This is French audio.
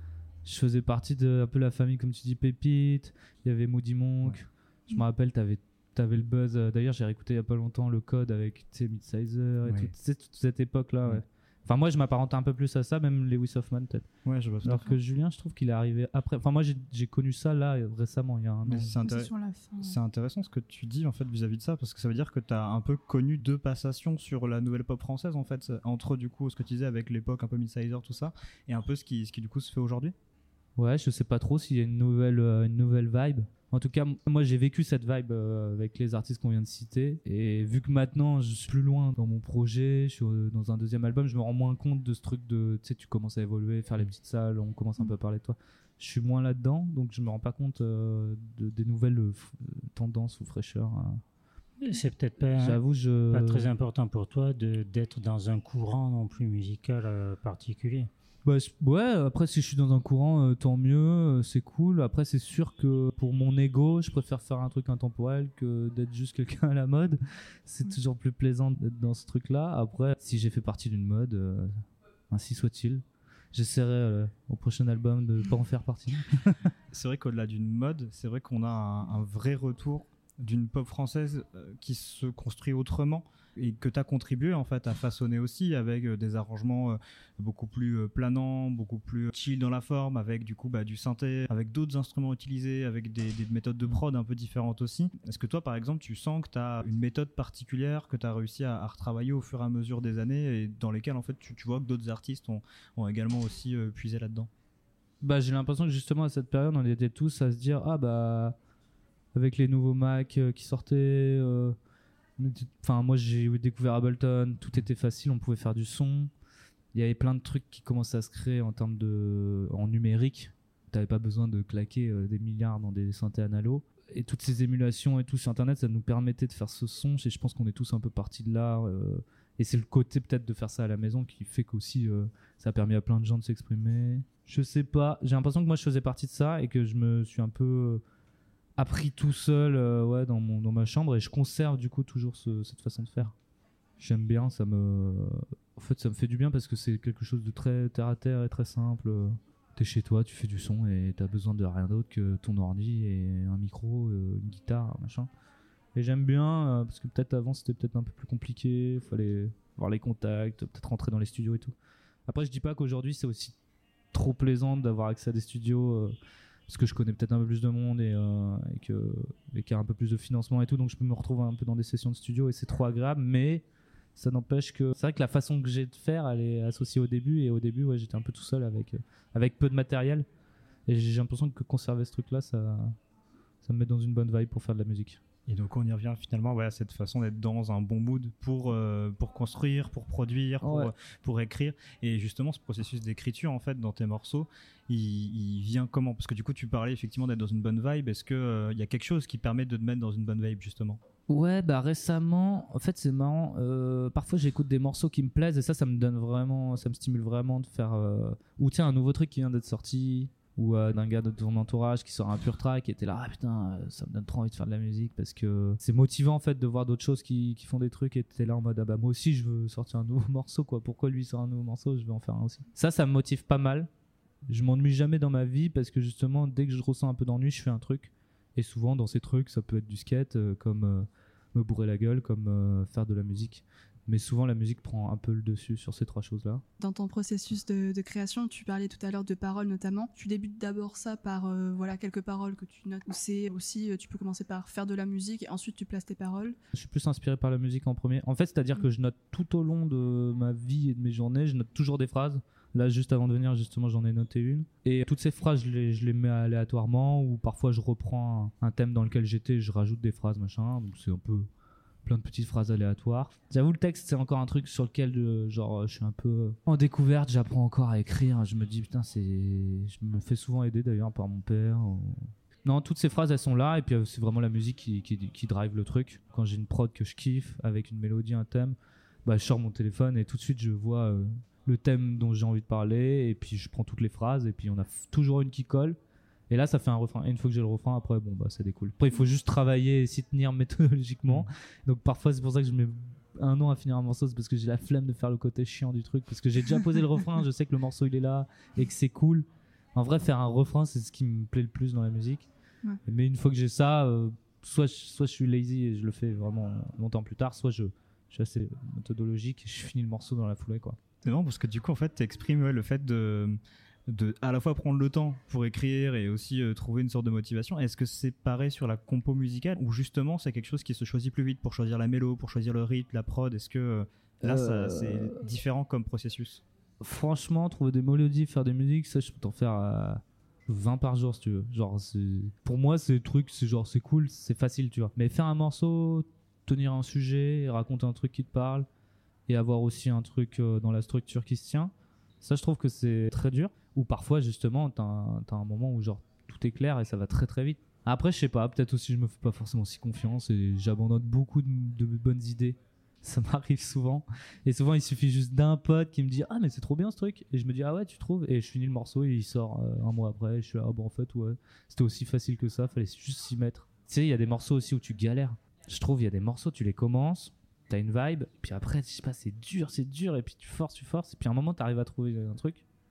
je faisais partie de un peu la famille, comme tu dis, Pépite. Il y avait Moody Monk. Je me rappelle, t'avais avais le buzz. D'ailleurs, j'ai réécouté il y a pas longtemps le code avec Midsizer et Ouais. tout. Toute cette époque-là, ouais. Ouais. Enfin, moi, je m'apparentais un peu plus à ça, même Lewis Hoffman, peut-être. Ouais, je vois Alors que Julien, je trouve qu'il est arrivé après. Enfin, moi, j'ai connu ça là, récemment, il y a un Mais an. c'est intéressant. C'est intéressant ce que tu dis en fait vis-à-vis de ça parce que ça veut dire que tu as un peu connu deux passations sur la nouvelle pop française en fait entre du coup ce que tu disais avec l'époque un peu Midsizer tout ça et un peu ce qui, ce qui du coup se fait aujourd'hui. Ouais, je sais pas trop s'il y a une nouvelle, euh, une nouvelle vibe. En tout cas, moi j'ai vécu cette vibe euh, avec les artistes qu'on vient de citer. Et vu que maintenant je suis plus loin dans mon projet, je suis euh, dans un deuxième album, je me rends moins compte de ce truc de. Tu sais, tu commences à évoluer, faire les petites salles, on commence un peu à parler de toi. Je suis moins là-dedans, donc je me rends pas compte euh, de, des nouvelles euh, euh, tendances ou fraîcheurs. hein. C'est peut-être pas, je. pas très important pour toi de- d'être dans un courant non plus musical euh, particulier. Bah, ouais, après, si je suis dans un courant, euh, tant mieux, euh, c'est cool. Après, c'est sûr que pour mon ego, je préfère faire un truc intemporel que d'être juste quelqu'un à la mode. C'est toujours plus plaisant d'être dans ce truc-là. Après, si j'ai fait partie d'une mode, euh, ainsi soit-il. J'essaierai au prochain album de pas en faire partie. C'est vrai qu'au-delà d'une mode, c'est vrai qu'on a un, vrai retour d'une pop française qui se construit autrement et que tu as contribué en fait à façonner aussi avec euh, des arrangements euh, beaucoup plus euh, planants, beaucoup plus chill dans la forme, avec du coup bah, du synthé, avec d'autres instruments utilisés, avec des, des méthodes de prod un peu différentes aussi. Est-ce que toi par exemple tu sens que tu as une méthode particulière que tu as réussi à, retravailler au fur et à mesure des années et dans lesquelles en fait tu, vois que d'autres artistes ont, également aussi puisé là-dedans? Bah, j'ai l'impression que justement à cette période, on était tous à se dire ah bah avec les nouveaux Mac qui sortaient, enfin moi j'ai découvert Ableton, tout était facile, on pouvait faire du son. Il y avait plein de trucs qui commençaient à se créer en termes de en numérique. T'avais pas besoin de claquer euh, des milliards dans des synthés analo. Et toutes ces émulations et tout sur internet, ça nous permettait de faire ce son. Et je pense qu'on est tous un peu partis de là. euh, et c'est le côté peut-être de faire ça à la maison qui fait qu'aussi euh, ça a permis à plein de gens de s'exprimer. Je sais pas. J'ai l'impression que moi je faisais partie de ça et que je me suis un peu appris tout seul euh, ouais, dans, mon, dans ma chambre et je conserve du coup toujours ce- cette façon de faire. J'aime bien, ça me. En fait, ça me fait du bien parce que c'est quelque chose de très terre à terre et très simple. T'es chez toi, tu fais du son et t'as besoin de rien d'autre que ton ordi et un micro, euh, une guitare, machin. Et j'aime bien euh, parce que peut-être avant c'était peut-être un peu plus compliqué, fallait voir les contacts, peut-être rentrer dans les studios et tout. Après, je dis pas qu'aujourd'hui c'est aussi trop plaisant d'avoir accès à des studios parce que je connais peut-être un peu plus de monde et, euh, et qu'il y a un peu plus de financement et tout, donc je peux me retrouver un peu dans des sessions de studio et c'est trop agréable. Mais ça n'empêche que c'est vrai que la façon que j'ai de faire, elle est associée au début et au début, ouais, j'étais un peu tout seul avec euh, avec peu de matériel et j'ai l'impression que conserver ce truc-là, ça ça me met dans une bonne vibe pour faire de la musique. Et donc on y revient finalement ouais, à cette façon d'être dans un bon mood pour, euh, pour construire, pour produire, pour, Ouais. euh, pour écrire. Et justement ce processus d'écriture en fait dans tes morceaux, il, il vient comment? Parce que du coup tu parlais effectivement d'être dans une bonne vibe. Est-ce qu'il il y a quelque chose qui permet de te mettre dans une bonne vibe justement? Ouais, bah récemment, en fait c'est marrant. euh, parfois j'écoute des morceaux qui me plaisent et ça, ça me donne vraiment, ça me stimule vraiment de faire. euh, ou tiens, un nouveau truc qui vient d'être sorti, ou euh, d'un gars de ton entourage qui sort un pur track et était là, ah putain, euh, ça me donne trop envie de faire de la musique parce que c'est motivant en fait de voir d'autres choses qui, font des trucs et t'es là en mode, ah bah moi aussi je veux sortir un nouveau morceau quoi. Pourquoi lui sort un nouveau morceau, je vais en faire un aussi. Ça, ça me motive pas mal. Je m'ennuie jamais dans ma vie parce que justement, dès que je ressens un peu d'ennui, je fais un truc. Et souvent, dans ces trucs, ça peut être du skate, euh, comme me bourrer la gueule, comme faire de la musique. Mais souvent, la musique prend un peu le dessus sur ces trois choses-là. Dans ton processus de, de création, tu parlais tout à l'heure de paroles notamment. Tu débutes d'abord ça par euh, voilà quelques paroles que tu notes. C'est aussi euh, tu peux commencer par faire de la musique et ensuite tu places tes paroles. Je suis plus inspiré par la musique en premier. En fait, c'est-à-dire que je note tout au long de ma vie et de mes journées, je note toujours des phrases. Là, juste avant de venir, justement, j'en ai noté une. Et toutes ces phrases, je les, je les mets aléatoirement ou parfois je reprends un, un thème dans lequel j'étais, je rajoute des phrases, machin. Donc c'est un peu plein de petites phrases aléatoires. J'avoue, le texte, c'est encore un truc sur lequel, euh, genre, je suis un peu en découverte, j'apprends encore à écrire. Je me dis, putain. Je me fais souvent aider d'ailleurs par mon père. Non, toutes ces phrases, elles sont là, et puis euh, c'est vraiment la musique qui, drive le truc. Quand j'ai une prod que je kiffe, avec une mélodie, un thème, bah, je sors mon téléphone et tout de suite, je vois euh, le thème dont j'ai envie de parler, et puis je prends toutes les phrases, et puis on a toujours une qui colle. Et là, ça fait un refrain. Et une fois que j'ai le refrain, après, bon, bah, ça découle. Après, il faut juste travailler et s'y tenir méthodologiquement. Donc, parfois, c'est pour ça que je mets un an à finir un morceau, c'est parce que j'ai la flemme de faire le côté chiant du truc. Parce que j'ai déjà posé le refrain, je sais que le morceau il est là et que c'est cool. En vrai, faire un refrain, c'est ce qui me plaît le plus dans la musique. Ouais. Mais une fois que j'ai ça, euh, soit, je, soit je suis lazy et je le fais vraiment longtemps plus tard, soit je, je suis assez méthodologique et je finis le morceau dans la foulée. Quoi. C'est marrant parce que du coup, en fait, tu exprimes le fait de, de à la fois prendre le temps pour écrire et aussi euh, trouver une sorte de motivation. Est-ce que c'est pareil sur la compo musicale ou justement c'est quelque chose qui se choisit plus vite pour choisir la mélo, pour choisir le rythme, la prod? Est-ce que euh, là, Euh, c'est différent comme processus? Franchement, trouver des mélodies, faire des musiques, ça, je peux t'en faire à 20 par jour si tu veux. Genre, pour moi, c'est truc, c'est genre, c'est cool, c'est facile, tu vois. Mais faire un morceau, tenir un sujet, raconter un truc qui te parle, et avoir aussi un truc euh, dans la structure qui se tient, ça, je trouve que c'est très dur. Ou parfois, justement, t'as un, un moment où, genre, tout est clair et ça va très très vite. Après, je sais pas, peut-être aussi je me fais pas forcément si confiance et j'abandonne beaucoup de, bonnes idées. Ça m'arrive souvent. Et souvent, il suffit juste d'un pote qui me dit Ah, mais c'est trop bien ce truc. Et je me dis Ah ouais, tu trouves Et je finis le morceau et il sort euh, un mois après. Je suis là Ah bon, en fait, ouais. C'était aussi facile que ça. Fallait juste s'y mettre. Tu sais, il y a des morceaux aussi où tu galères. Je trouve, il y a des morceaux, tu les commences, une vibe. Puis après, je sais pas, c'est dur, c'est dur. Et puis tu forces, tu forces. Et puis à un moment, t'arrives à trouver un truc.